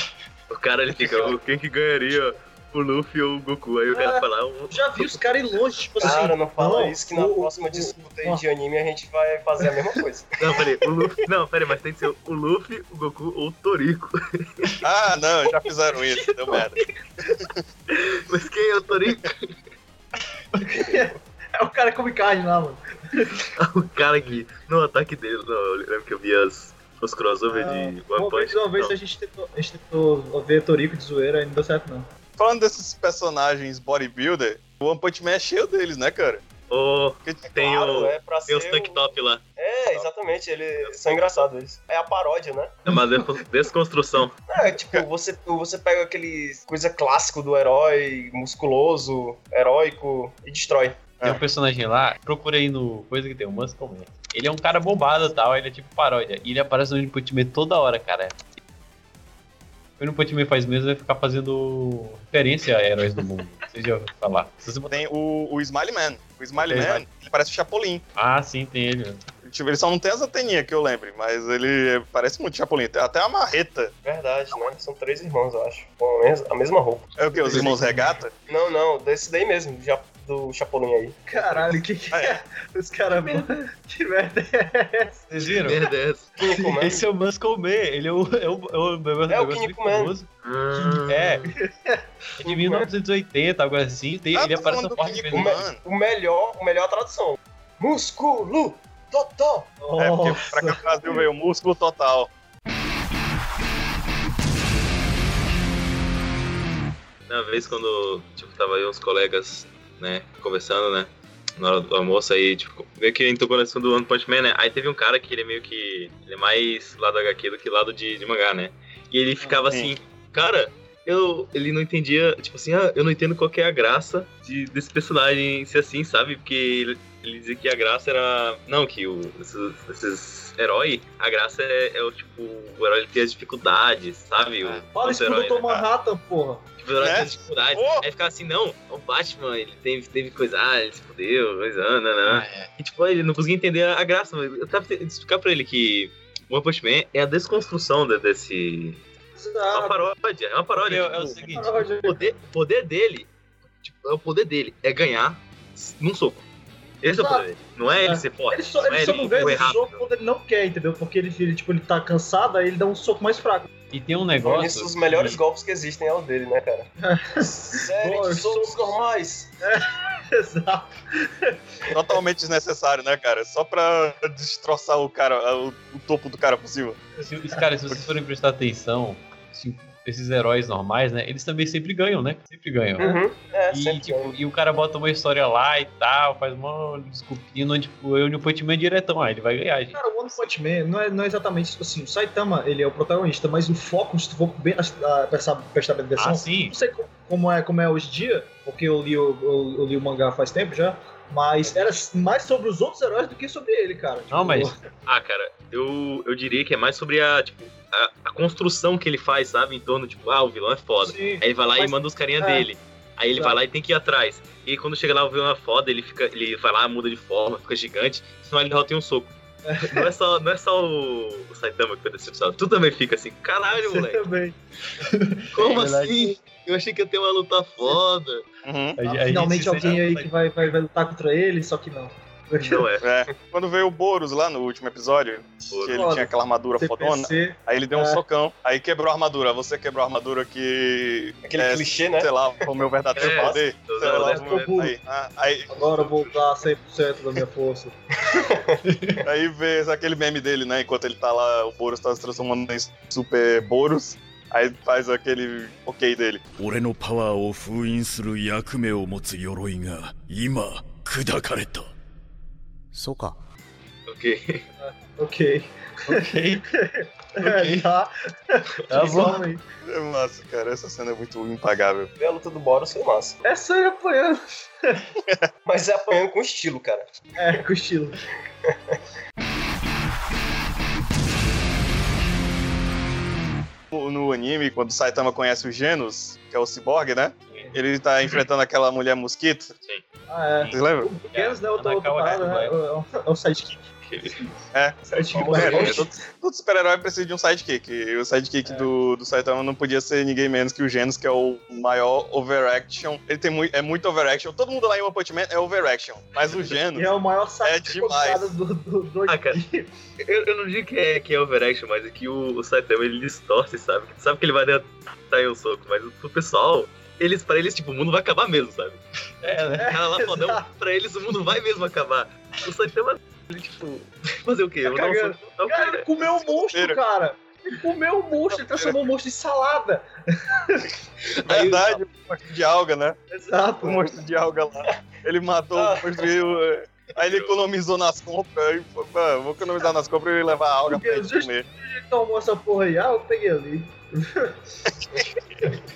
O cara ele fica, "O- Tipo, quem que ganharia? O Luffy ou o Goku? Aí o cara Ah. fala, "O- Eu já vi os caras ir longe, tipo assim. Cara, não fala não, isso que na o- próxima o- disputa aí de anime a gente vai fazer a mesma coisa. Não, peraí, o Luffy. Não, peraí, mas tem que ser o Luffy, o Goku ou o Toriko. Ah, não, já fizeram isso, deu merda. Mas quem é o Toriko? É o cara que come carne lá, mano. Ah, O cara que. No ataque dele, não, eu lembro que eu vi as, os crossover de One Ah, uma vez, Punch. então. uma vez não. a gente tentou, a gente tentou ver Torico de zoeira e não deu certo, não. Falando desses personagens bodybuilder, o One Punch Man é cheio deles, né, cara? Ou Porque tem Claro, o. é pra Tem ser. os tank o- top lá. É, exatamente, eles são engraçados eles. É a paródia, né? É uma de- desconstrução. É, tipo, você, você pega aquele coisa clássico do herói musculoso, heróico e destrói. Tem um personagem lá, procurei no coisa que tem, o Muscle Man. Ele é um cara bombado e tal, ele é tipo paródia. E ele aparece no Input Man toda hora, cara. O Input Man faz mesmo, vai ficar fazendo referência a heróis do mundo. Vocês já ouviram falar. Se você botar- Tem o, o Smiley Man. O Smiley Tem Man, ele parece o Chapolin. Ah, sim, tem ele. Tipo, ele só não tem as anteninhas que eu lembre, mas ele parece muito Chapolin. Tem até a marreta. Verdade, né? São três irmãos, eu acho. Com a mes- a mesma roupa. É o que? Os irmãos regata? Não, não, desse daí mesmo, já do Chapolin aí. Caralho, o que, que Ah, é? Os caras. Que merda é essa? Vocês viram? Merda é essa. Kinko Man. Esse é o Muscle Man, ele é o. É o, é o, É o negócio Kinko muito Man. famoso. Ah, É. É de 1980, algo assim. Tem, Ah, ele tá aparece falando na do porta de Kinko vez em- Man. O melhor, o melhor tradução. Musculo Totó. É, Nossa, porque pra cá no Brasil veio músculo total. Uma vez quando, tipo, tava aí uns colegas, né, conversando, né, na hora do almoço aí, tipo, meio que entrou na assunto do One Punch Man, né, aí teve um cara que ele é meio que, ele é mais lado HQ do que lado de, de mangá, né, e ele ficava sim. assim, cara, eu, ele não entendia, tipo assim, ah, eu não entendo qual que é a graça de, desse personagem ser assim, sabe, porque ele, ele dizia que a graça era, não, que o, esses, esses herói, a graça é, é o, tipo, o herói ele tem as dificuldades, sabe, o, Fala nosso isso pro herói, Dr. né, cara? Manhattan, porra. Tipo, herói Né? tem dificuldade. Pô! Aí ficava assim, não, o Batman, ele teve, teve coisa, ah, ele se fudeu, coisa, ah, não, não. Ah, é. E tipo, ele não conseguia entender a graça, mas eu tava tentando explicar pra ele que o One Punch Man é a desconstrução de- desse... É uma Ah, paródia, é uma Olha, paródia. é, tipo, o seguinte. o, poder, o poder dele, tipo, é o poder dele, é ganhar num soco. Esse é o Exato. poder dele. Não é ele É. ser forte, Ele só, não é ele só não vê correr esse rápido. soco quando ele não quer, entendeu? Porque ele, ele, tipo, ele tá cansado, aí ele dá um soco mais fraco. E tem um Olha, negócio. Os melhores que- golpes que existem é o dele, né, cara? Série Boa, de socos socos. normais. Exato. Totalmente desnecessário, né, cara? Só pra destroçar o cara, o, o topo do cara possível. Se, os- cara, se vocês forem prestar atenção, se- esses heróis normais, né? Eles também sempre ganham, né? Sempre ganham. Uhum. É, E, sempre. tipo, e o cara bota uma história lá e tal, faz uma desculpinha, onde tipo, eu e o Punch Man diretão, ah, ele vai ganhar, gente. Cara, o One Punch Man não é, não é exatamente tipo assim. O Saitama, ele é o protagonista, mas o foco, se tu for bem, a, a, prestar, prestar bem atenção, Ah, sim. não sei co- como é, como é hoje em dia, porque eu li, o- eu, eu li o mangá faz tempo já, mas era mais sobre os outros heróis do que sobre ele, cara. Tipo, Não, mas Ah, cara, eu, eu diria que é mais sobre a, tipo, a, a construção que ele faz, sabe? Em torno, tipo, ah, o vilão é foda. Sim. Aí ele vai lá Mas- e manda os carinha é. dele. Aí ele Exato. vai lá e tem que ir atrás. E quando chega lá, o vilão é foda, ele, fica, ele vai lá, muda de forma, fica gigante, senão ele derrota em um soco. Não é só, não é só o, o Saitama que foi decepcionado. Tu também fica assim, caralho, Você moleque, também. como É verdade. assim? Eu achei que ia ter uma luta foda. Uhum. a- a gente Finalmente se alguém sente- aí que vai, vai, vai lutar contra ele, só que não. Não é. É. Quando veio o Boros lá no último episódio, que ele Foda. tinha aquela armadura fodona, TPC, aí ele deu um É. socão, aí quebrou a armadura. Você quebrou a armadura que. Aquele é, clichê, né? Sei lá, foi o meu verdadeiro É, poder. então, eu Sei lá, lembro o é. meu- mesmo. aí, ah, aí, agora eu vou dar 100% da minha força. Aí vê aquele meme dele, né? Enquanto ele tá lá, o Boros tá se transformando em Super Boros. Aí faz aquele ok dele. 俺のパワーを封印する役目を持つ鎧が今砕かれたそうか Ok. Ok. Ok. Ok. tá. Tá bom. Calma aí. É massa, cara. Essa cena é muito impagável. Ver a luta do Boros foi massa. Essa é apanhando. Mas é apanhando com estilo, cara. É, com estilo. No, no anime, quando o Saitama conhece o Genos, que é o cyborg, né? Ele tá enfrentando aquela mulher mosquito. Ah, é. Vocês lembram? O Guedes, né? Outra, outra Anakawa, parada, né, né? É o- é o sidekick. É. Sidekick Como é, do É, todo, todo super-herói precisa de um sidekick. E o sidekick do, do Saitama não podia ser ninguém menos que o Genos, que é o maior overaction. Ele tem muito, é muito overaction. Todo mundo lá em One Punch Man é overaction. Mas o E Genos é o maior É demais. do, do, do Ah, cara. Eu, eu não digo que é, que é overaction, mas é que o, o Saitama ele distorce, sabe? Sabe que ele vai dar sair um soco, mas o, o pessoal, eles, pra eles, tipo, o mundo vai acabar mesmo, sabe? É, né? O cara lá exato. fodão, pra eles o mundo vai mesmo acabar. O Saitama, ele, tipo, fazer o quê? Tá Eu um não cagando. sou. Não, Cara, ele cara. comeu um monstro, Inteiro. cara. Ele comeu um monstro, ele transformou um monstro em salada. é verdade, o monstro de alga, né? Exato. O monstro de alga lá. Ele matou, Uhum. Ah. construiu. é. Aí ele economizou nas compras. Aí, pô, pô, vou economizar nas compras e levar a alga pra gente comer. Ele tomou essa porra aí. Ah, eu peguei ali.